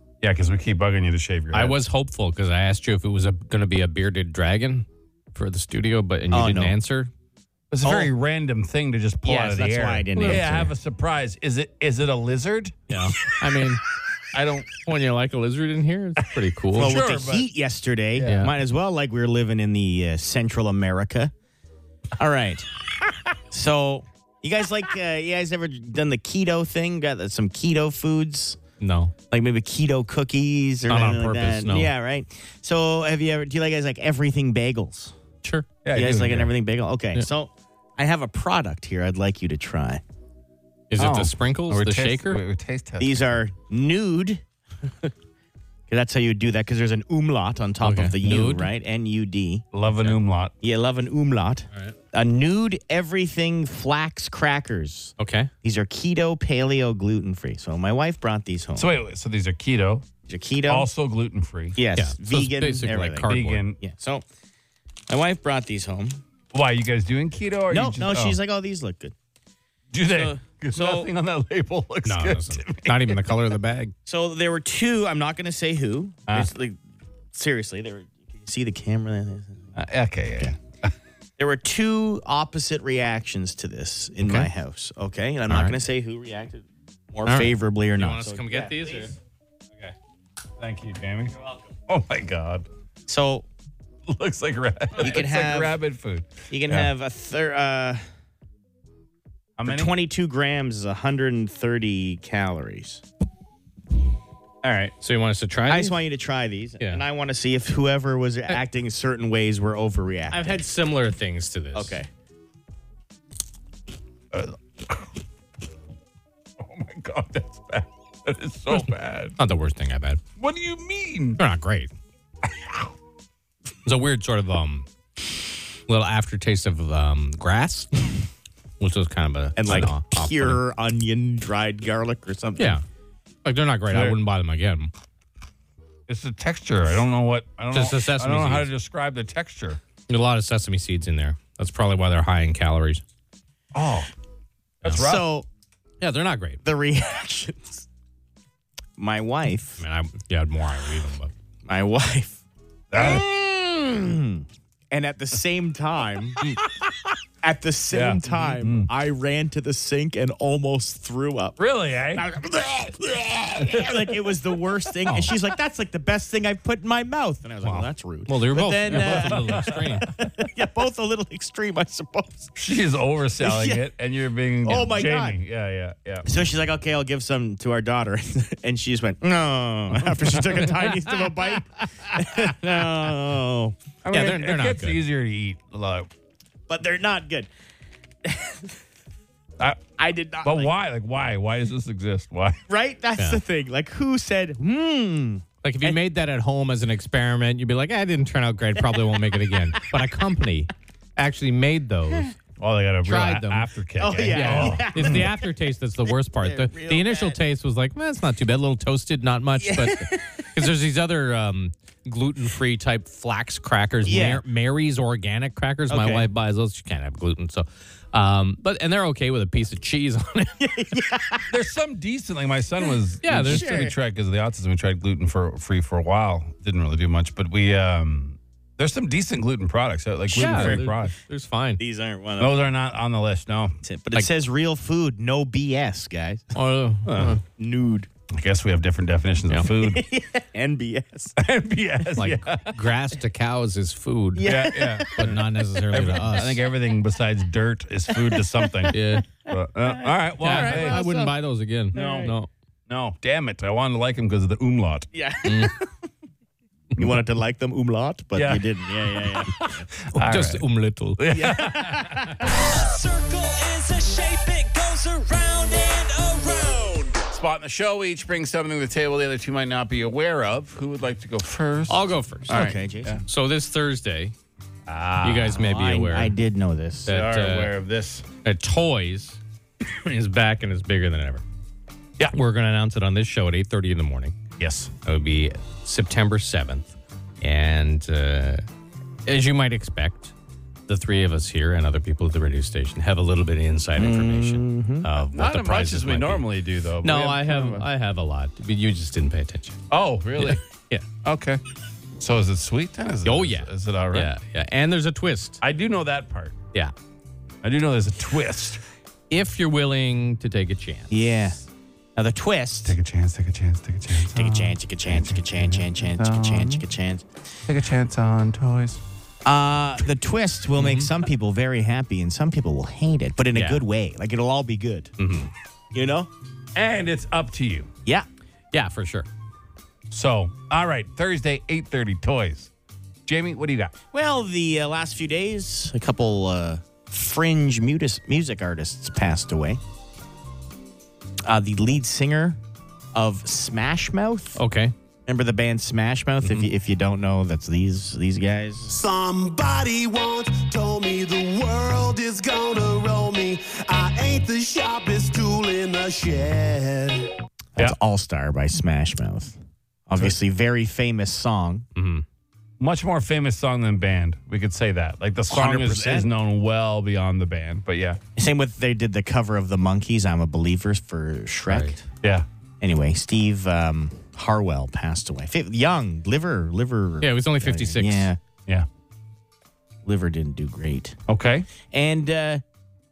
Yeah, because we keep bugging you to shave your head. I was hopeful because I asked you if it was going to be a bearded dragon for the studio, but and you Oh, didn't no. answer. It was a very random thing to just pull Yes, out of the that's air. why I didn't Oh. Yeah, answer. I have a surprise. Is it is it a lizard? Yeah. I mean, I don't. when you're like a lizard in here, it's pretty cool. Well, Sure, with the but- heat yesterday, Yeah. might as well like we were living in the uh, Central America. All right. so you guys like? Uh, you guys ever done the keto thing? Got uh, some keto foods. no. like maybe keto cookies or Not on anything like purpose, that. no. Yeah, right. So have you ever? Do you like guys like everything bagels? Sure. Yeah, you I guys do, like an yeah. everything bagel? Okay, so I have a product here. I'd like you to try. Is it Oh. the sprinkles, We're the taste- shaker? We're, we're taste testing. These are nude. 'Cause that's how you would do that because there's an umlaut on top Okay. of the U, Nude. right? N U D. Love an umlaut. You love an umlaut. All right. A nude everything flax crackers. Okay. These are keto, paleo, gluten free. So my wife brought these home. So wait, wait, so these are keto, these are keto, also gluten free. yes, Yeah. So it's vegan, basically like everything. carb- Cardboard. vegan. yeah. So my wife brought these home. Why you guys doing keto? Or No, you just, no, she's oh. like, oh, these look good. do they? so- 'Cause so- nothing on that label looks No, good. that's to me. not, not even the color of the bag. So there were two. I'm not going to say who. Ah. It's like, seriously, there were. You can see the camera. Uh, okay, yeah, yeah. There were two opposite reactions to this in my house. Okay, and I'm not right. going to say who reacted more right. favorably or You not. want us So- to come get these? Or? Thank you, Jamie. Oh my God. So looks like rabbit. You can have- like rabbit food. You can Yeah. have a third. Uh, How for many? 22 grams is 130 calories. All right. So you want us to try? I these? just want you to try these, Yeah. and I want to see if whoever was acting certain ways were overreacting. I've had similar things to this. okay. Oh my god, that's bad. That is so bad. Not the worst thing I've had. What do you mean? They're not great. it's a weird sort of um little aftertaste of um grass, which was kind of a And like an off- off-putting. pure onion, dried garlic, or something. Yeah, like they're not great. I They're- wouldn't buy them again. It's the texture. I don't know what. I don't Just know. the I sesame don't know how to seeds. describe the texture. There's a lot of sesame seeds in there. That's probably why they're high in calories. Oh, that's rough. So Yeah, they're not great. the reactions. My I wife, mean, I yeah, I'd more I would eat them, but my wife, Ah, Hmm. and at the same time, at the same Yeah. time, Hmm. I ran to the sink and almost threw up. really? Eh? like it was the worst thing. Oh. And she's like, "That's like the best thing I've put in my mouth." And I was like, "Well, that's rude." well, they're But both, then, they're both uh, a little extreme. yeah, both a little extreme, I suppose. She's overselling Yeah. it, and you're being. Oh my God. Jamie. Yeah, yeah, yeah. So she's like, "Okay, I'll give some to our daughter," and she just went, "No." After she took a tiniest of a bite, no. I Yeah, they're- they're it not gets good. easier to eat. Like, But they're not good. I, I did not. but like- why? Like, why? Why does this exist? Why? Right? That's Yeah. the thing. Like, who said? Hmm. Like if you made that at home as an experiment, you'd be like, "Eh, "It didn't turn out great. Probably won't make it again." But a company actually made those. Oh, they got a Tried real them. a- afterkick. Oh, eh? yeah. Oh. It's the aftertaste that's the worst part. The, They're real the initial bad. taste was like, man, it's not too bad. A little toasted, not much, but because there's these other um, gluten-free type flax crackers, Yeah. Mar- Mary's organic crackers. My Okay. wife buys those. She can't have gluten, so. Um, but and they're okay with a piece of cheese on it. There's some decent. Like my son was. Yeah, we there's- tried- we tried because of the autism. We tried gluten for free for a while. Didn't really do much, but we um. There's some decent gluten products, uh, like gluten free they're- products. there's fine. These aren't one of Those are not on the list. No, them. But it says real food, no BS, guys. Oh, uh, Nude I guess we have different definitions of food. NBS. yes, like yeah. grass to cows is food, yeah, yeah. but not necessarily to I us. think everything besides dirt is food to something. yeah. But, uh, all right. Well, Yeah, hey, I, I wouldn't buy those again. No, no. no, damn it. I wanted to like him because of the umlaut. Yeah. you wanted to like them umlaut, but Yeah. you didn't. Yeah, yeah, yeah. All Just right. um little. circle is a shape, it goes around and around. spot in the show. We each bring something to the table the other two might not be aware of. Who would like to go first? I'll go first. Okay, Jason. So this Thursday, you guys may be I, aware I did know this. We that, Ah, are uh, aware of this. that Toys is back and is bigger than ever. Yeah. We're going to announce it on this show at 8.30 in the morning. Yes. It would be September 7th. And uh, as you might expect, the three of us here and other people at the radio station have a little bit of inside information of what Mm-hmm. Not the as much prizes as we might be. normally do, though. but No, we I have kind of a- I have a lot. But you just didn't pay attention. oh, really? Yeah. okay. So is it sweet then? Is it, Oh, is- yeah. Is it all right? Yeah. Yeah. And there's a twist. I do know that part. Yeah. I do know there's a twist. If you're willing to take a chance. Yeah. Now the twist. Take a chance. Take a chance. Take a chance. Take a chance, take a chance, take a chance, chance, chance, take a chance, take a chance. Take a chance on toys. Uh, the twist will make some people very happy and some people will hate it, but in Yeah. a good way. Like it'll all be good. You know? And it's up to you. Yeah. Yeah, for sure. So, all right, Thursday, eight thirty, toys. Jamie, what do you got? Well, the uh, last few days, a couple uh, fringe mutis- music artists passed away. Uh, the lead singer of Smash Mouth. Okay. Remember the band Smash Mouth? If, you, if you don't know, that's these these guys. Somebody once told me the world is gonna roll me. I ain't the sharpest tool in the shed. That's All Star by Smash Mouth. Obviously, very famous song. Much more famous song than band. We could say that. Like the song is, 100%. is known well beyond the band. But yeah, Same with they did the cover of the Monkeys. I'm a believer for Shrek. Right. yeah. Anyway, Steve um, Harwell passed away. Fi young liver liver. Yeah, he was only 56. Yeah, Yeah. liver didn't do great. Okay. and uh,